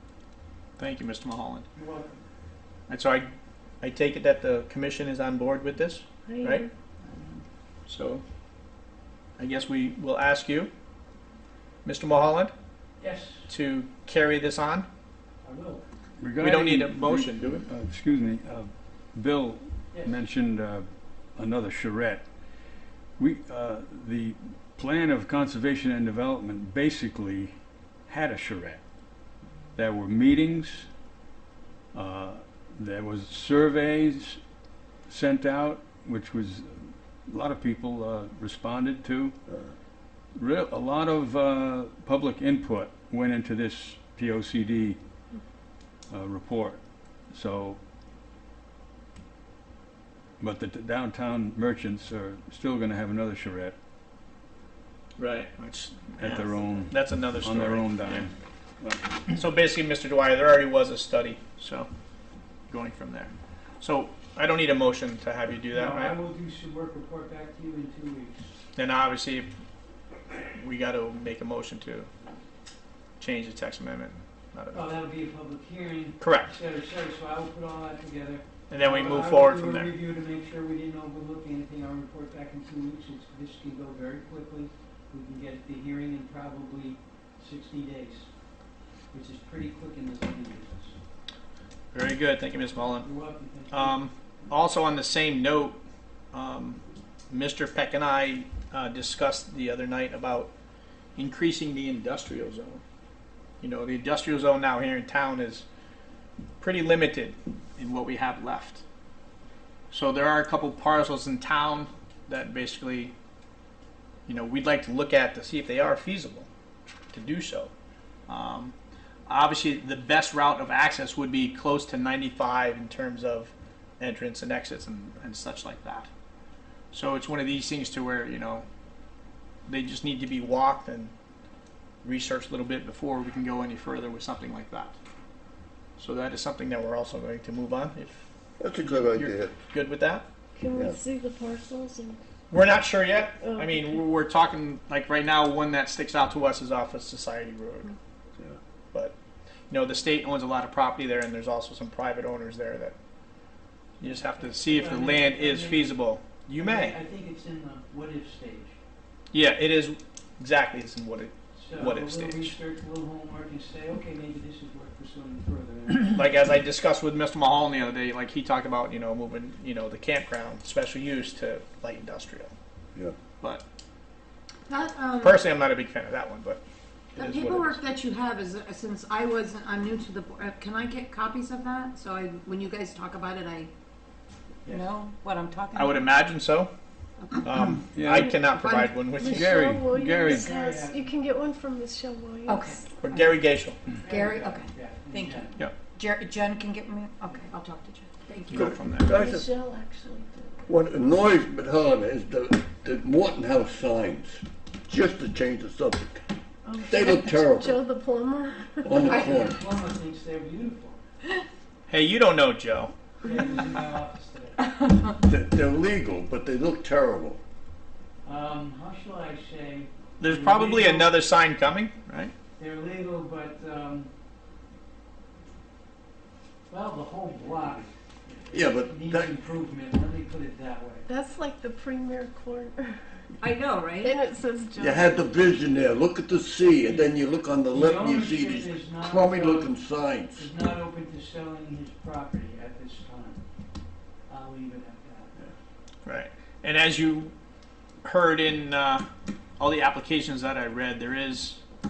Thank you, Mr. Mulholland. You're welcome. And so I, I take it that the commission is on board with this, uh, right? So I guess we will ask you, Mr. Mulholland, Yes, to carry this on. I will, We don't need a motion, do we? Uh, Excuse me, uh, Bill yes. mentioned uh, another charrette. We, uh, the plan of conservation and development basically had a charrette. There were meetings, uh, there was surveys sent out, which was, uh, a lot of people uh, responded to. Real, a lot of uh, public input went into this POCD uh, report. So but the t- downtown merchants are still going to have another charrette Right. at their own, That's another on story. their own dime. So basically, Mr. Dwyer, there already was a study, so going from there. So I don't need a motion to have you do that, No, I right? will do some work report back to you in two weeks. Then obviously, we got to make a motion to change the text amendment. Not a- Oh, that'll be a public hearing, et Correct. cetera, et cetera, so I will put all that together. And then we I will- move forward from I will do there. a review to make sure we didn't overlook anything, I'll report back in two weeks, it's, this can go very quickly. We can get the hearing in probably sixty days, which is pretty quick in this zoning business. Very good. Thank you, Ms. Mullen. You're welcome, thank you. Um, also, on the same note, um, Mr. Peck and I uh, discussed the other night about increasing the industrial zone. You know, the industrial zone now here in town is pretty limited in what we have left. So there are a couple parcels in town that basically, you know, we'd like to look at to see if they are feasible to do so. Um, obviously, the best route of access would be close to 95 in terms of entrance and exits and, and such like that. So it's one of these things to where, you know, they just need to be walked and researched a little bit before we can go any further with something like that. So that is something that we're also going to move on, if That's a good idea. good with that. Can Yeah. we see the parcels and? We're not sure yet. Oh, I mean, we're- we're talking, like right now, one that sticks out to us is off of Society Road. Yeah. But, you know, the state owns a lot of property there, and there's also some private owners there that you just have to see if the land is feasible. You may. I think it's in the what-if stage. Yeah, it is exactly it's in what it So What if we'll stage? research, we'll homework and say, okay, maybe this is worth pursuing further. like as I discussed with Mr. Mahal the other day, like he talked about, you know, moving, you know, the campground special use to light industrial. Yeah. But That, um, personally I'm not a big fan of that one, but the it is what it paperwork is. that you have is, uh, since I was, I'm new to the, bo- uh, can I get copies of that? So I, when you guys talk about it, I Yes. know what I'm talking about? I would imagine so. Um, Yeah. I cannot provide one with you. Gary, Michelle Williams Gary. has- You can get one from Michelle Williams. Okay. Or Gary Gaishel. Gary, okay. Yeah, Thank you. yeah. Jer- Jen can get me, okay, I'll talk to Jen. Thank you. Go from there. Guys, it's- Michelle actually did. what annoys me, Helen, is the, the Morton House signs, just to change the subject, they look terrible Oh, Joe the plumber. on the Yeah, corner. Plumber thinks they're beautiful. Hey, you don't know Joe. Yeah, he was in my office today. They're, they're legal, but they look terrible. Um, how shall I say, There's probably another sign coming, right? they're legal, but, um, well, the whole block Yeah, but needs that, improvement, let me put it that way. That's like the premier corner. I know, right? And it says Joe. you had the vision there, look at the sea, and then you look on the left and you see ownership these is not crummy open- looking signs. Is not open to selling his property at this time. I'll leave it at Right. And as you heard in uh, all the applications that I read, there is